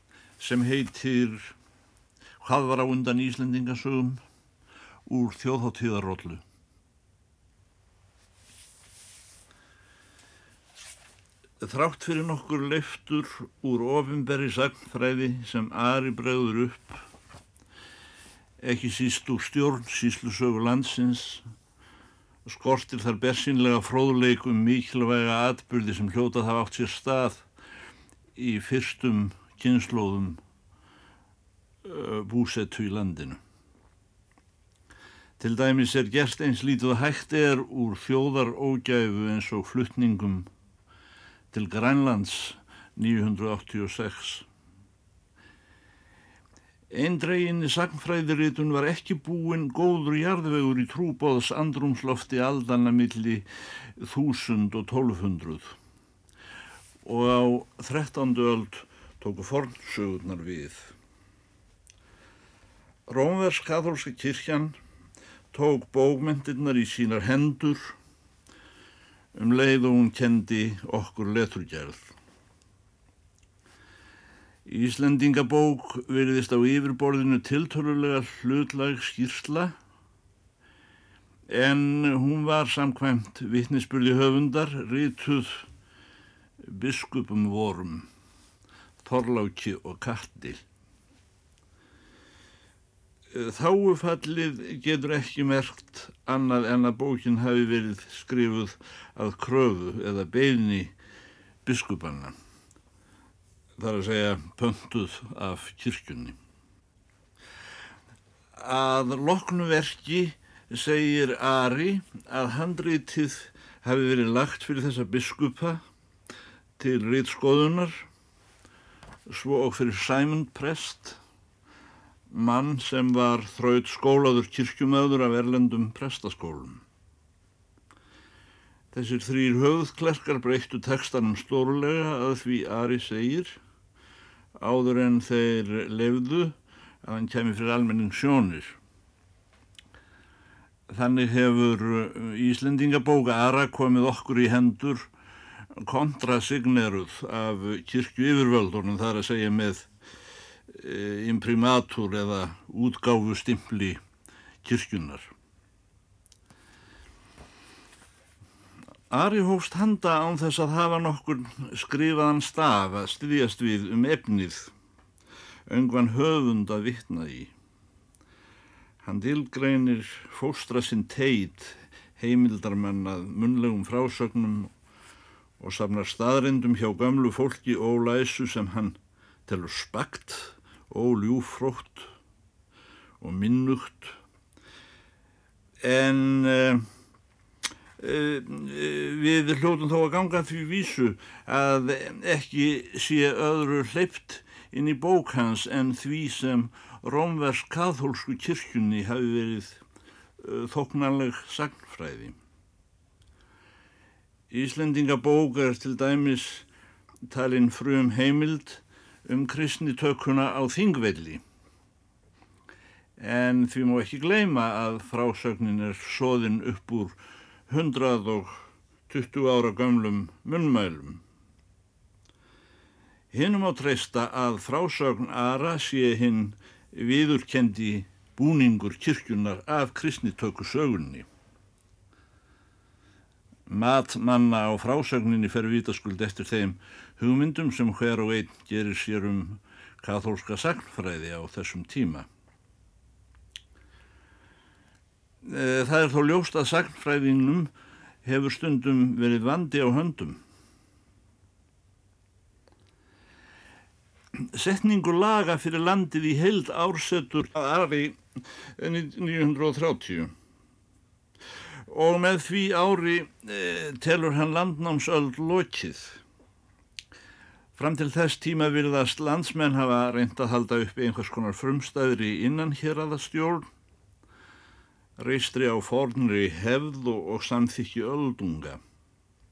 sem heitir Hvað var á undan Íslendingasögum úr þjóðháttíðarrollu. Þrátt fyrir nokkur leiftur úr ofinberi sagnfræði sem Ari bregður upp, ekki síst úr stjórn síslusögu landsins, skortir þar bersinlega fróðleik um mikilvæga atbyrði sem hljótað hafa átt sér stað í fyrstum kynnslóðum uh, búsettu í landinu. Til dæmis er gert eins lítið hægt er úr þjóðar ógæfu eins og fluttningum til Grænlands 986. Eindreginni sagnfræðiritun var ekki búinn góður jarðvegur í trúbóðs andrumslofti aldana milli 1000 og 1200 og á 13. öld tóku fornsögurnar við. Rómversk-katholska kirkjan tók bókmyndirnar í sínar hendur um leið og hún kendi okkur leturgerð. Íslendingabók veriðist á yfirborðinu tiltölulega hlutlag skýrsla en hún var samkvæmt vittnisspurði höfundar rituð biskupum vorum, Þorláki og Katti. Þáufallið getur ekki merkt annað en að bókin hafi verið skrifuð að kröfu eða beini biskupanna þar að segja pöntuð af kirkjunni. Að loknu verki segir Ari að handrítið hafi verið lagt fyrir þessa biskupa til rítskoðunar svo og fyrir Sæmund Prest, mann sem var þraut skólaður kirkjumöður af erlendum prestaskólum. Þessir þrýr höfðklerkar breyttu textanum stórlega að því Ari segir áður en þeir lefðu að hann kemi fyrir almenning sjónir. Þannig hefur Íslendingabóka Ara komið okkur í hendur kontrasigneruð af kirkju yfirvöldunum þar að segja með e, imprimatur eða útgáfu stimpli kirkjunar. Ari hófst handa án þess að hafa nokkur skrifaðan staf að styðjast við um efnið, öngvan höfund að vitna í. Hann tilgreinir fóstra sinn teit, heimildarmenn að munlegum frásögnum og safnar staðrindum hjá gamlu fólki ólæsu sem hann telur spakt, óljúfrótt og minnugt. En... Uh, Eh, við hljóðum þó að ganga því vísu að ekki sé öðru hleypt inn í bók hans en því sem rómversk kathólsku kirkjunni hafi verið eh, þoknanleg sagnfræði. Íslendingabók er til dæmis talinn frum heimild um kristnitökuna á Þingvelli en því má ekki gleyma að frásögnin er soðin upp úr 120 ára gamlum munnmælum. Hinnum á treysta að frásögn Ara sé hinn viðurkendi búningur kirkjunar af kristnitöku sögunni. Matmanna á frásögninni fer vitaskuld eftir þeim hugmyndum sem hver og einn gerir sér um kathólska sagnfræði á þessum tíma. Það er þó ljóst að sagnfræðingnum hefur stundum verið vandi á höndum. Setningu laga fyrir landið í heild ársetur að aðri 1930 og með því ári e, telur hann landnámsöld lokið. Fram til þess tíma virðast landsmenn hafa reynd að halda upp einhvers konar frumstæðri innan hér aða stjórn reistri á fornri hefð og, samþykki öldunga.